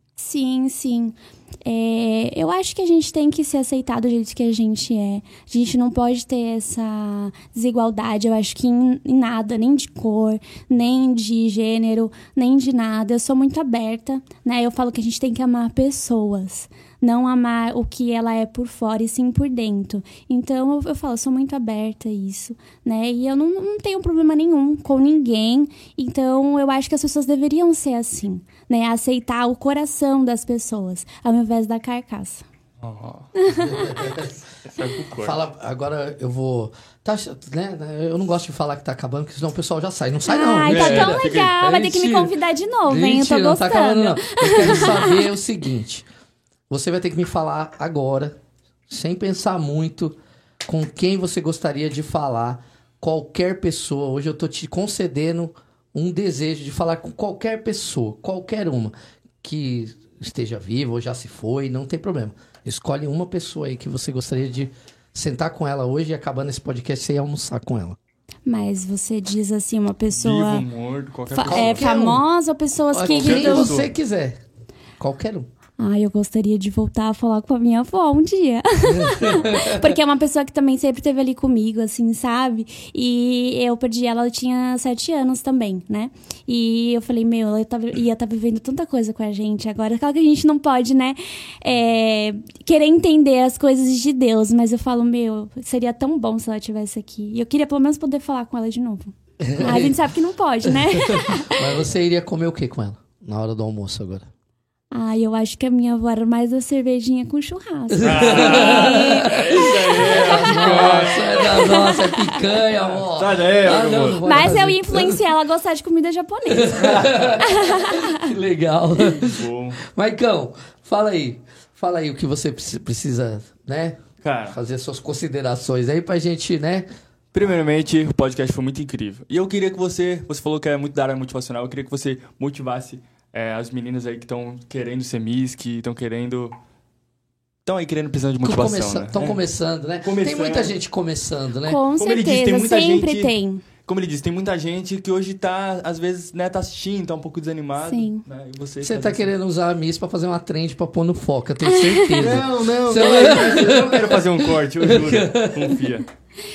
Sim, sim. É, eu acho que a gente tem que se aceitar do jeito que a gente é. A gente não pode ter essa desigualdade, eu acho que em, em nada, nem de cor, nem de gênero, nem de nada. Eu sou muito aberta, né? Eu falo que a gente tem que amar pessoas, não amar o que ela é por fora e sim por dentro. Então eu, eu falo, eu sou muito aberta a isso, né? E eu não, não tenho problema nenhum com ninguém. Então eu acho que as pessoas deveriam ser assim, né? Aceitar o coração das pessoas, ao invés da carcaça. Fala, agora eu vou. Tá, né, né, eu não gosto de falar que tá acabando, porque senão o pessoal já sai. Não sai, não. Ai, né? tá mentira, tão fica aí. legal. É Vai ter que me mentira. convidar de novo, hein? Eu tô Mentira, não tá acabando, gostando. não. Eu quero saber o seguinte: você vai ter que me falar agora, sem pensar muito, com quem você gostaria de falar. Qualquer pessoa. Hoje eu tô te concedendo um desejo de falar com qualquer pessoa, qualquer uma, que esteja viva ou já se foi, não tem problema. Escolhe uma pessoa aí que você gostaria de sentar com ela hoje e acabando esse podcast, você ia almoçar com ela. Mas você diz assim, uma Vivo, é pessoa morto, qualquer fa- coisa. é, né? Qualquer um. famosa ou pessoas que. Quem que pessoa. você quiser. Qualquer um. Ai, eu gostaria de voltar a falar com a minha avó um dia. Porque é uma pessoa que também sempre esteve ali comigo, assim, sabe? E eu perdi ela, eu tinha sete anos também, né? E eu falei, meu, ela tava- ia estar vivendo tanta coisa com a gente agora. Claro que a gente não pode, né? é, querer entender as coisas de Deus, mas eu falo, meu, seria tão bom se ela estivesse aqui. E eu queria pelo menos poder falar com ela de novo. Mas a gente sabe que não pode, né? Mas você iria comer o que com ela? Na hora do almoço agora. Ai, eu acho que a minha avó era mais da cervejinha com churrasco. Ah, é, Nossa, é da nossa, é picanha, amor. Tá daí, Ah, meu não, amor. não vou Mas fazer. eu ia influenciar ela a gostar de comida japonesa. Que legal. Bom. Maicão, fala aí. Fala aí o que você preci- precisa, né? Cara, fazer suas considerações aí pra gente, né? Primeiramente, o podcast foi muito incrível. E eu queria que você, você falou que é muito da área motivacional, eu queria que você motivasse é, as meninas aí que estão querendo ser Miss, que estão querendo. Estão aí querendo precisando de motivação. Estão né? É. começando, né? Tem Começando. muita gente começando, né? Com Como ele disse, tem certeza, muita sempre gente- tem. Como ele disse, tem muita gente que hoje tá, às vezes, né, tá assistindo, tá um pouco desanimado. Sim. né? E você, Você às tá vezes- querendo usar a Miss pra fazer uma trend pra pôr no foco, eu tenho certeza. Não, não, Você não, vai- eu não quero fazer um corte, eu juro. Confia.